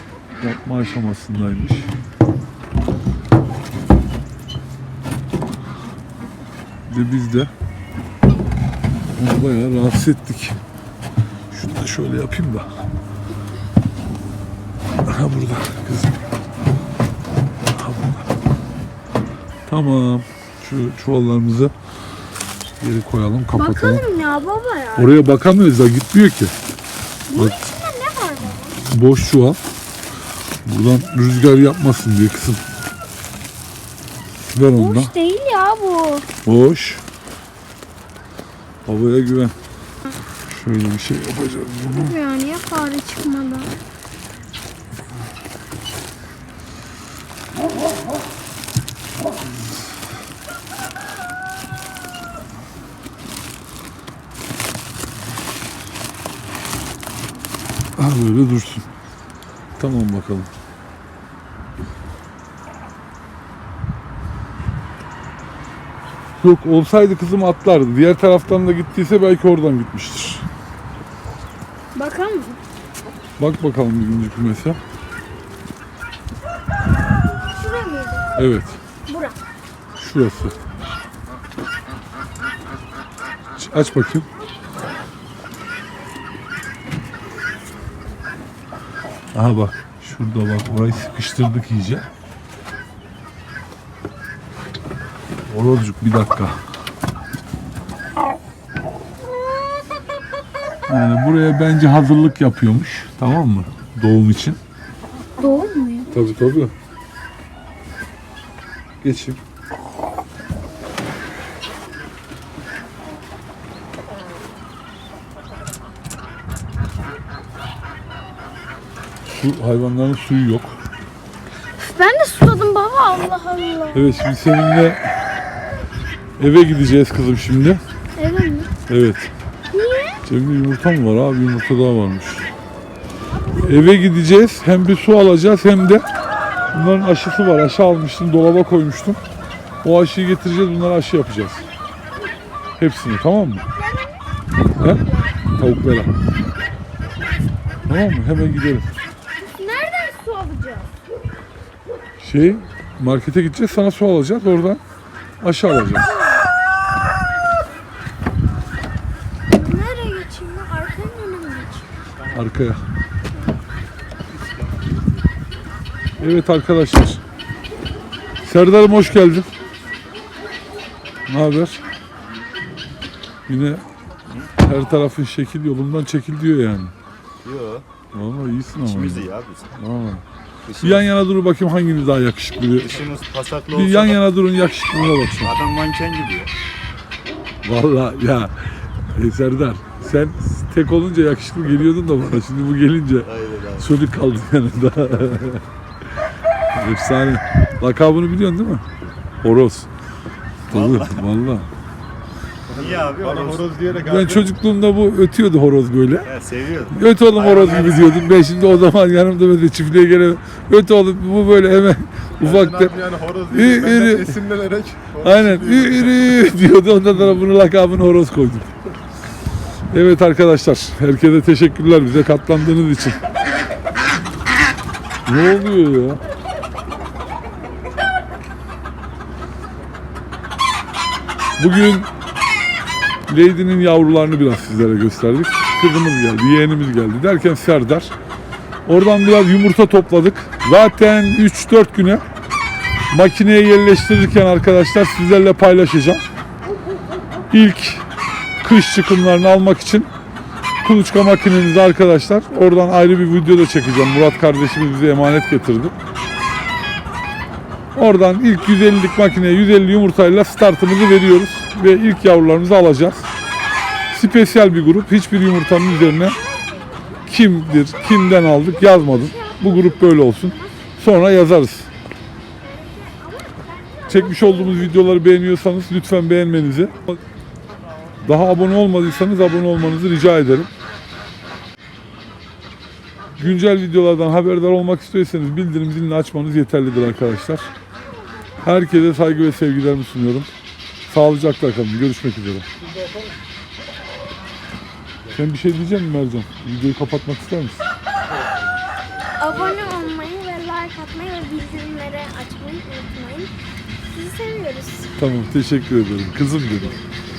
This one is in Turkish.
Yapma aşamasındaymış. Ve biz de onu bayağı rahatsız ettik. Şunu da şöyle yapayım da. Aha burada kızım. Aha burada. Tamam. Şu çuvallarımızı geri koyalım, kapatalım. Bakalım ya baba ya. Oraya bakamıyoruz da gitmiyor ki. Bunun Bak. içinde ne var baba? Boş çuval. Buradan rüzgar yapmasın diye kızım. Ver onu da. Boş değil ya bu. Boş. Havaya güven. Şöyle bir şey yapacağız bunu. Ya niye fare çıkmadı? Böyle dursun. Tamam bakalım. Yok olsaydı kızım atlardı. Diğer taraftan da gittiyse belki oradan gitmiştir. Bakalım. Bak bakalım birinci kümese. Şuraya Evet. Bura. Şurası. Aç bakayım. Aha bak. Şurada bak. Orayı sıkıştırdık iyice. Orozcuk bir dakika. Yani buraya bence hazırlık yapıyormuş. Tamam mı? Doğum için. Doğum mu ya? Tabii tabii. Geçeyim. Su hayvanların suyu yok. Ben de suladım baba Allah Allah. Evet şimdi seninle eve gideceğiz kızım şimdi. Evet mi? Evet. Niye? Cemil yumurta mı var abi? Yumurta daha varmış. Eve gideceğiz. Hem bir su alacağız hem de bunların aşısı var. Aşı almıştım. Dolaba koymuştum. O aşıyı getireceğiz. Bunlara aşı yapacağız. Hepsini tamam mı? He? Tavuklara. Tamam mı? Hemen gidelim. Nereden su alacağız? Şey markete gideceğiz. Sana su alacağız. Oradan aşı alacağız. Nereye geçeyim önüne mi geçeyim? Arkaya. Evet arkadaşlar. Serdar'ım hoş geldin. Ne haber? Yine her tarafın şekil yolundan çekil diyor yani. Yok. Vallahi iyisin ama. İşimiz ya. iyi abi bizim. Vallahi. Bir yan yana dur bakayım hanginiz daha yakışıklı. Bir, dışımız pasaklı bir olsa yan da yana durun yakışıklılığına bakayım. adam manken gibi. ya. Vallahi ya e, Serdar sen tek olunca yakışıklı geliyordun da bana şimdi bu gelince Aynen abi. Sönük kaldı yanında. Efsane. Lakabını biliyorsun değil mi? Horoz. Tabii valla. Niye abi? Bana Horoz- horoz diyerek Ben çocukluğumda bu ötüyordu horoz böyle. Ya seviyorum. Öt oğlum horoz gibi diyordum. Ben şimdi o zaman yanımda böyle çiftliğe gele öt oğlum bu böyle hemen ufak da Yani horoz değil. Benden esinlenerek. aynen diye- iri diyordu. Ondan sonra bunu lakabını horoz koydum. Evet arkadaşlar herkese teşekkürler bize katlandığınız için. Ne oluyor ya? Bugün Lady'nin yavrularını biraz sizlere gösterdik. Kızımız geldi, yeğenimiz geldi derken Serdar. Oradan biraz yumurta topladık. Zaten 3-4 güne makineye yerleştirirken arkadaşlar sizlerle paylaşacağım. İlk kış çıkımlarını almak için kuluçka makinemizi arkadaşlar oradan ayrı bir video da çekeceğim. Murat kardeşimiz bize emanet getirdi. Oradan ilk 150'lik makineye 150 yumurtayla startımızı veriyoruz ve ilk yavrularımızı alacağız. Spesiyel bir grup. Hiçbir yumurtanın üzerine kimdir, kimden aldık yazmadım. Bu grup böyle olsun. Sonra yazarız. Çekmiş olduğumuz videoları beğeniyorsanız lütfen beğenmenizi. Daha abone olmadıysanız abone olmanızı rica ederim. Güncel videolardan haberdar olmak istiyorsanız bildirim zilini açmanız yeterlidir arkadaşlar. Herkese saygı ve sevgilerimi sunuyorum. Sağlıcakla kalın. Görüşmek üzere. Sen bir şey diyecek misin Mercan? Videoyu kapatmak ister misin? Abone olmayı ve like atmayı ve bildirimleri açmayı unutmayın. Sizi seviyoruz. Tamam teşekkür ederim. Kızım dedim.